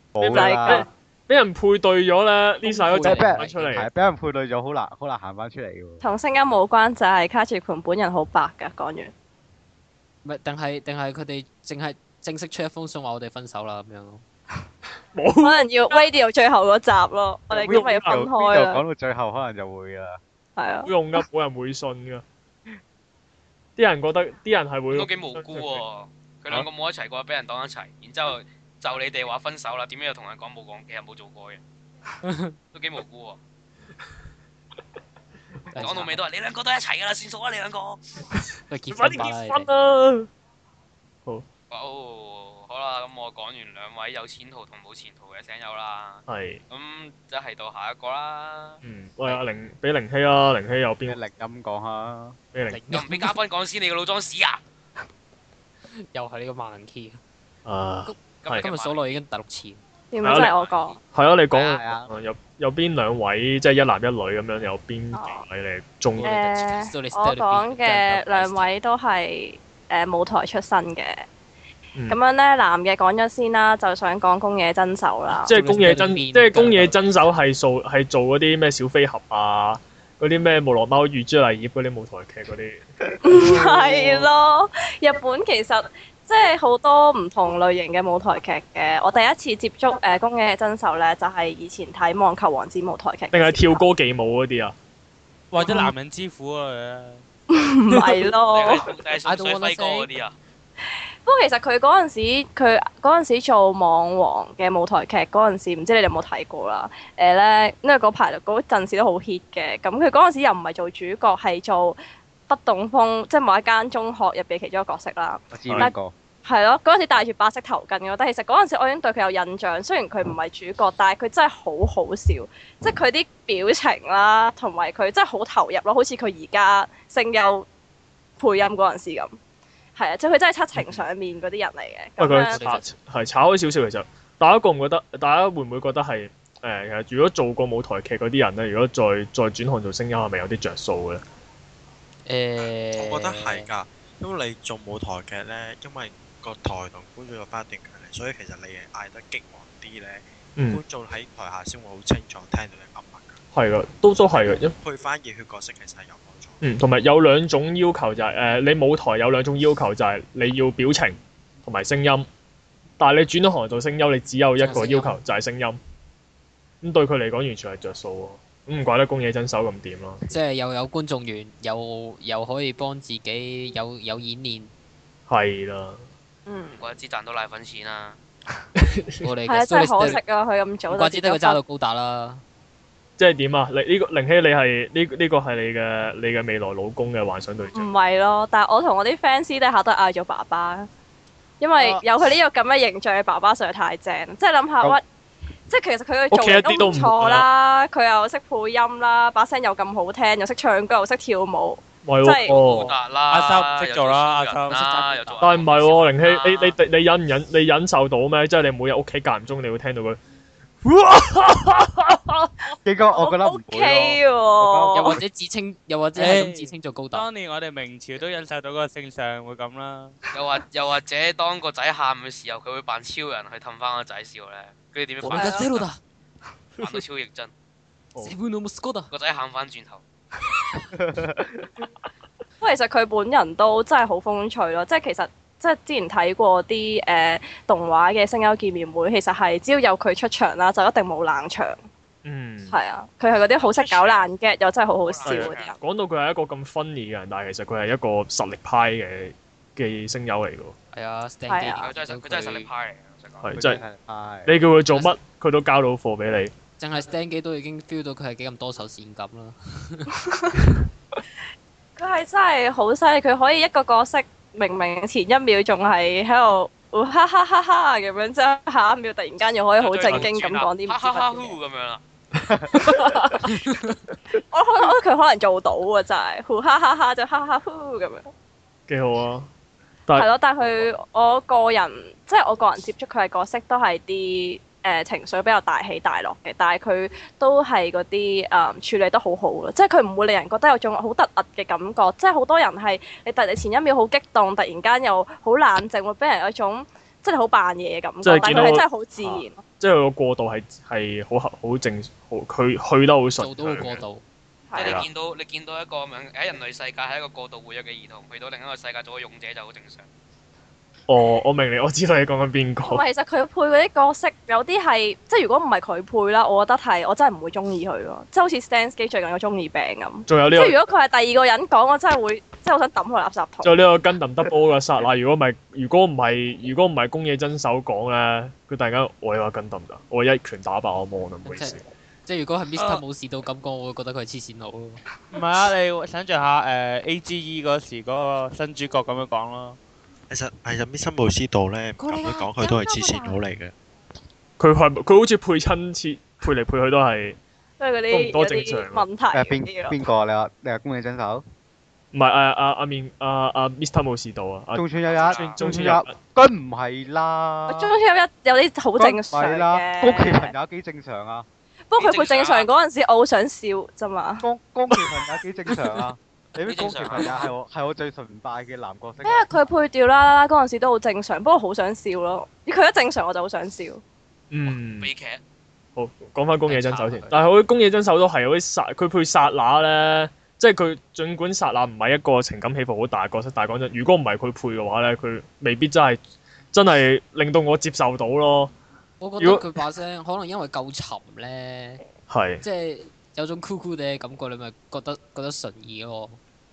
冇大啦家，俾人配對咗咧，呢世都走唔即係 俾人返出嚟係。俾人配對咗，好難好難行翻出嚟嘅喎。同聲音冇關，就係卡住盤本人好白㗎。講完，唔係定係定係佢哋淨係正式出一封信話我哋分手啦咁樣咯。可能要 radio 最後嗰集咯。我哋今日要分開講啦，到最後可能就會㗎啦。係啊冇。用噶，冇人會信噶。啲人覺得，啲人係會都幾無辜喎、佢兩個冇一齊過，俾人當一齊，然之後就你哋話分手啦，點解又同人講冇講，其實冇做 過嘅，都幾無辜喎、講到尾都話你兩個都一齊㗎啦，算數啦，你兩個。喂結快婚啲吧啦結你哋婚啦！哦，好啦，咁我講完兩位有前途同冇前途嘅聲友啦，係，咁即係到下一個啦。嗯，喂阿玲，俾玲希啦，玲希有邊啲力音講下，俾玲？又唔俾嘉賓講先，你個老裝屎啊！又係呢個萬能 key。啊，係今日數落已經第六次。點解真係我講？係啊，你係啊講有有邊兩位即係一男一女咁樣，有邊幾位你中誒意？誒，我講嘅兩位都係誒、舞台出身嘅。嗯咁樣咧，男嘅講咗先啦，就想講宮野真守啦。即係宮野真，邊即係宮野真守係做係做嗰啲咩小飛俠啊，嗰啲咩無羅貓與朱麗葉嗰啲舞台劇嗰啲。係咯，日本其實即係好多唔同類型嘅舞台劇嘅。我第一次接觸誒宮野真守咧，就係、以前睇《網球王子》舞台劇嘅時候。定係跳歌技舞嗰啲啊？或者男人之苦啊！唔係咯。就係純粹輝哥嗰啲啊，不過其實佢嗰陣時，佢嗰陣時做網王嘅舞台劇嗰陣時，唔知你哋有冇睇過啦？誒、咧，因為嗰排嗰陣時都好 hit 嘅，咁佢嗰陣時又唔係做主角，係做不動風，即係某一間中學入邊其中一個角色啦。我知邊個？係咯，嗰陣時戴住白色頭巾嘅，但係其實嗰陣時我已經對佢有印象。雖然佢唔係主角，但係佢真係好好笑，即係佢啲表情啦，同埋佢真係好投入咯，好似佢而家聲優配音嗰陣時咁。係啊，即係佢真係七情上面嗰啲人嚟嘅。喂，咁樣佢炒係炒開少少，其實大家覺唔覺得？大家會唔會覺得係誒、呃其實如果做過舞台劇嗰啲人咧，如果再再轉行做聲優，係咪有啲着數嘅咧？誒，我覺得係㗎，因為你做舞台劇咧，因為個台同觀眾嘅不一定距離，所以其實你嗌得激昂啲咧，嗯觀，眾喺台下先會好清楚聽到你噏乜㗎。係噶，都都係嘅，因配翻熱血角色其實係有幫助。嗯，同埋有兩種要求就係、呃你舞台有兩種要求就係、你要表情同埋聲音，但係你轉咗行做聲優，你只有一個要求就係聲音，咁對佢嚟講完全係着數喎，咁唔怪得宮野真守咁掂咯。即係又有觀眾緣，又又可以幫自己有有演練。係啦，嗯，Oh。我一知賺到奶粉錢啦。我哋係啊，嘅真係 Solid 可惜啊！佢咁 State，唔早怪就之得佢結揸到咗高達啦。即係點啊？你呢、個玲希你係呢呢個係你嘅你嘅未來老公嘅幻想對象婚，唔。係咯。但係我同我啲 fans 私底下都嗌咗爸爸，因為啊有佢呢個咁嘅形象嘅爸爸實在太正。即係諗好下屈，即係其實佢嘅做人都唔啊錯啦，佢又識配音啦，把聲又咁好聽，又識唱歌，又識跳舞。唔係即係喎，高哦達啦，阿修唔識做啦又阿修唔識揸又做但係唔係喎，玲希，你你你你忍唔忍？你忍受到咩？即係你每日屋企間唔中，你會聽到佢，應該我覺得唔 O 會咯 K 又喎，或者自稱，又或者係誒咁自稱做高哦達。當年我哋明朝都忍受到嗰個聖上會咁啦，又或又或者當個仔喊嘅時候，佢會扮超人去氹翻個仔笑咧。佢點樣我扮而家係啊ゼロだ，扮到超認真，哦自分の息子だ。個仔喊翻轉頭。不過其實佢本人都真係好風趣咯，即係其實即係之前睇過啲誒、呃、動畫嘅聲優見面會，其實係只要有佢出場啦，就一定冇冷場。嗯，係啊，佢係嗰啲好識搞啊爛 get 又真係好好笑嗰啲人。講到佢係一個咁 funny 嘅人，但係其實佢係一個實力派嘅嘅聲優嚟嘅喎。係啊，stand 係啊佢真係佢真係實力派嚟嘅，我想講。係佢即真係係唉你叫佢做乜，佢都交到貨俾你。淨係 stand 機都已經 feel 到佢係幾咁多愁善感啦。佢係真係好犀利，佢可以一個角色明明前一秒仲係喺度呃哈哈哈哈咁樣，即係下一秒突然間又可以好正經咁講啲唔知哈哈乜呼嘢。咁樣啦。我可能我覺得佢可能做到啊，真係，呼哈哈哈就哈哈呼咁樣。幾好啊！但係係咯，但係佢我個人即係我個人接觸佢嘅角色都係啲誒情緒比較大起大落嘅，但係佢都係嗰啲呃誒處理得好好咯，即係佢唔會令人覺得有種好突兀嘅感覺，即係好多人係你突然前一秒好激動，突然間又好冷靜，會俾人有一種即係好扮嘢嘅感即覺係，但見係到佢係真係好自然。即係佢個過渡係係好合好正，好佢去得好順做到個暢過嘅。渡，啊即係係啦你見到你見到一個咁樣喺人類世界係一個過度活躍嘅兒童，去到另一個世界做個勇者就好正常。哦，我明你，我知道你講緊邊同個。埋其實佢配嗰啲角色有啲係，即係如果唔係佢配啦，我覺得係我真係唔會中意佢咯，即係好似 Stansky 最近有中意病咁。仲有呢即個係，如果佢係第二個人講，我真係會，即係好想抌佢垃圾仲有桶。呢個 Gundam Double 嘅剎那。如果唔係，如果唔係，如果唔係宮野真守講咧，佢突然間我有個 Gundam 㗎，我一拳打爆我 mon 啊！唔好意思。即係如果係 Mr 啊冇事到咁講，我會覺得佢係黐線佬咯。唔係啊，你想象下誒 A G E 嗰時嗰個新主角咁樣講咯，其實係入邊森姆斯道咧，咁樣講佢都係黐線佬嚟嘅。佢係佢好似配親切，配嚟配去都係即係嗰都唔啲多有正常啊啲問題誒嗰邊啲咯。邊個你話你話宮野真守、唔係啊啊啊面啊啊 Mr 冇事到啊啊中村一啊一、中中村村一，一佢唔係啦我，中村有一有啲好正常佢唔係哦啦，宮崎嘅勤，有幾正常啊？不過佢配正常嗰陣時，我好想笑啫嘛。宮宮崎勤有幾正常 啊？你幾 biết 正宮常崎啊勤也係我係我最崇拜嘅男角色因為嚟。佢配掉啦啦啦嗰陣時都好正常，不過好想笑咯。佢一正常我就好想笑。嗯。悲劇好，講翻宮野真守先。但係我覺得宮野真守都係有啲剎，佢配剎那咧，即係佢儘管剎那唔係一個情感起伏好大嘅角色，但係講真，如果唔係佢配嘅話咧，佢未必真係真係令到我接受到咯。我覺得如果佢把聲可能因為夠沉咧，係，即係有種酷酷哋嘅感覺，你咪覺得覺得順耳咯。